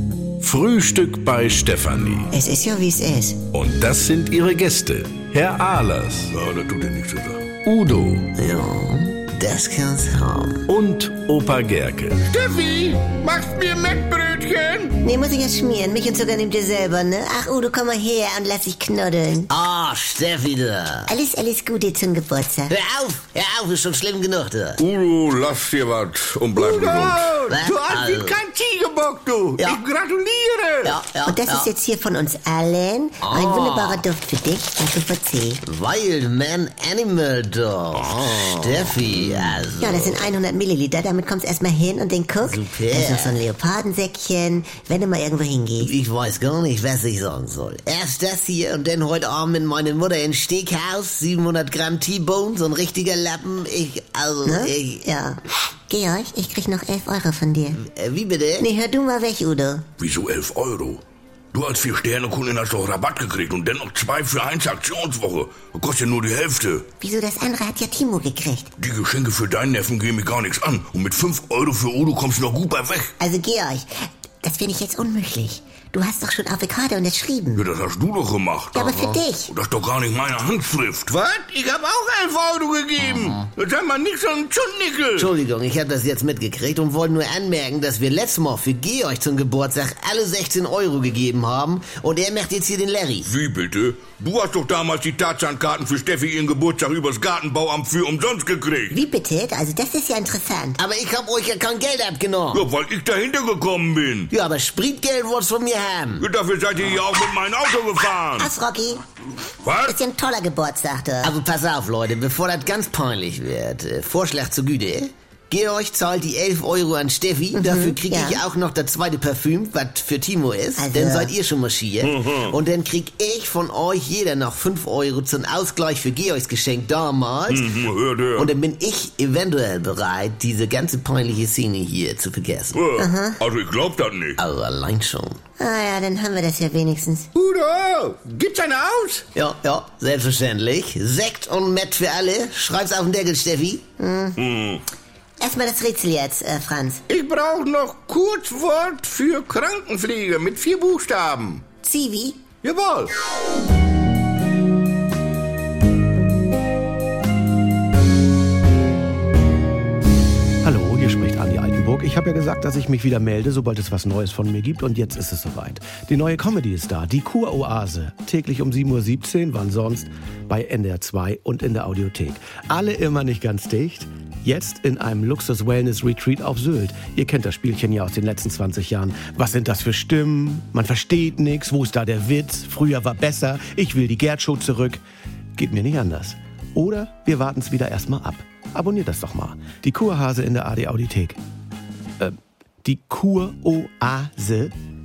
Frühstück bei Stefanie. Es ist ja, wie es ist. Und das sind ihre Gäste. Herr Ahlers, Ja, das tut dir nichts zu sagen. Udo Ja, das kann's haben. und Opa Gerke. Steffi, machst mir Mettbrötchen? Nee, muss ich jetzt schmieren. Mich und sogar nimmt ihr selber, ne? Ach, Udo, komm mal her und lass dich knuddeln. Ah, Steffi, da. Alles, alles Gute zum Geburtstag. Hör auf, hör auf, ist schon schlimm genug, da. Udo, lass dir was und bleib gesund. Oh, du Was? hast wie Also. kein Tigerbock, du. Ja. Ich gratuliere. Ja, ja, Und das ja. ist jetzt hier von uns allen ein wunderbarer Duft für dich und für VC. Wild Man Animal Dog. Steffi, also. Ja, das sind 100 Milliliter, damit kommst erstmal hin und den guck. Super. Da ist noch so ein Leopardensäckchen, wenn du mal irgendwo hingehst. Ich weiß gar nicht, was ich sagen soll. Erst das hier und dann heute Abend mit meiner Mutter in Steakhouse. 700 Gramm T-Bone, so ein richtiger Lappen. Ich, also, Ne? ich, Ja. Georg, ich krieg noch 11 Euro von dir. äh, wie bitte? Nee, hör du mal weg, Udo. Wieso 11 Euro? Du als Vier-Sterne-Kundin hast doch Rabatt gekriegt und dennoch zwei für eins Aktionswoche. Das kostet ja nur die Hälfte. Wieso das andere hat ja Timo gekriegt? Die Geschenke für deinen Neffen gehen mir gar nichts an. Und mit 5 Euro für Udo kommst du noch gut bei weg. Also Georg, das finde ich jetzt unmöglich. Du hast doch schon Avocado unterschrieben. Ja, das hast du doch gemacht. Ja, aber für dich. Und das ist doch gar nicht meine Handschrift. Was? Ich hab auch 11 Euro gegeben. Sag mal, nicht so ein Zündnickel. Entschuldigung, ich habe das jetzt mitgekriegt und wollte nur anmerken, dass wir letztes Mal für Georg zum Geburtstag alle 16 Euro gegeben haben und er macht jetzt hier den Larry. Wie bitte? Du hast doch damals die Tarzankarten für Steffi ihren Geburtstag übers Gartenbauamt für umsonst gekriegt. Wie bitte? Also das ist ja interessant. Aber ich hab euch ja kein Geld abgenommen. Ja, weil ich dahinter gekommen bin. Ja, aber Spritgeld wollt's von mir haben. Ja, dafür seid ihr ja auch mit meinem Auto gefahren. Was, Rocky? Was? Ist ja ein toller Geburtstag, du. Also pass auf, Leute, bevor das ganz peinlich wird. äh, Vorschlag zur Güte. Georg zahlt die 11 Euro an Steffi, dafür krieg ich Mhm, ja. auch noch das zweite Parfüm, was für Timo ist. Also- Dann seid ihr schon marschiert. Und dann krieg ich von euch jeder noch 5 Euro zum Ausgleich für Georgs Geschenk damals. Mhm. Hm, Hört her. Und dann bin ich eventuell bereit, diese ganze peinliche Szene hier zu vergessen. Äh, Also ich glaub das nicht. Also allein schon. Ah ja, dann haben wir das ja wenigstens. Udo, gibt's eine aus? Ja, ja, selbstverständlich. Sekt und Met für alle. Schreib's auf den Deckel, Steffi. Erstmal das Rätsel jetzt, äh, Franz. Ich brauch noch Kurzwort für Krankenpflege mit vier Buchstaben. Zivi? Jawohl. Hallo, hier spricht Andi Altenburg. Ich habe ja gesagt, dass ich mich wieder melde, sobald es was Neues von mir gibt. Und jetzt ist es soweit. Die neue Comedy ist da, die Kuroase. Täglich um 7.17 Uhr, wann sonst? Bei NDR 2 und in der Audiothek. Alle immer nicht ganz dicht. Jetzt in einem Luxus-Wellness-Retreat auf Sylt. Ihr kennt das Spielchen ja aus den letzten 20 Jahren. Was sind das für Stimmen? Man versteht nichts. Wo ist da der Witz? Früher war besser. Ich will die Gerd-Show zurück. Geht mir nicht anders. Oder wir warten es wieder erstmal ab. Abonniert das doch mal. Die Kurhase in der AD Audiothek. Äh, die Kuroase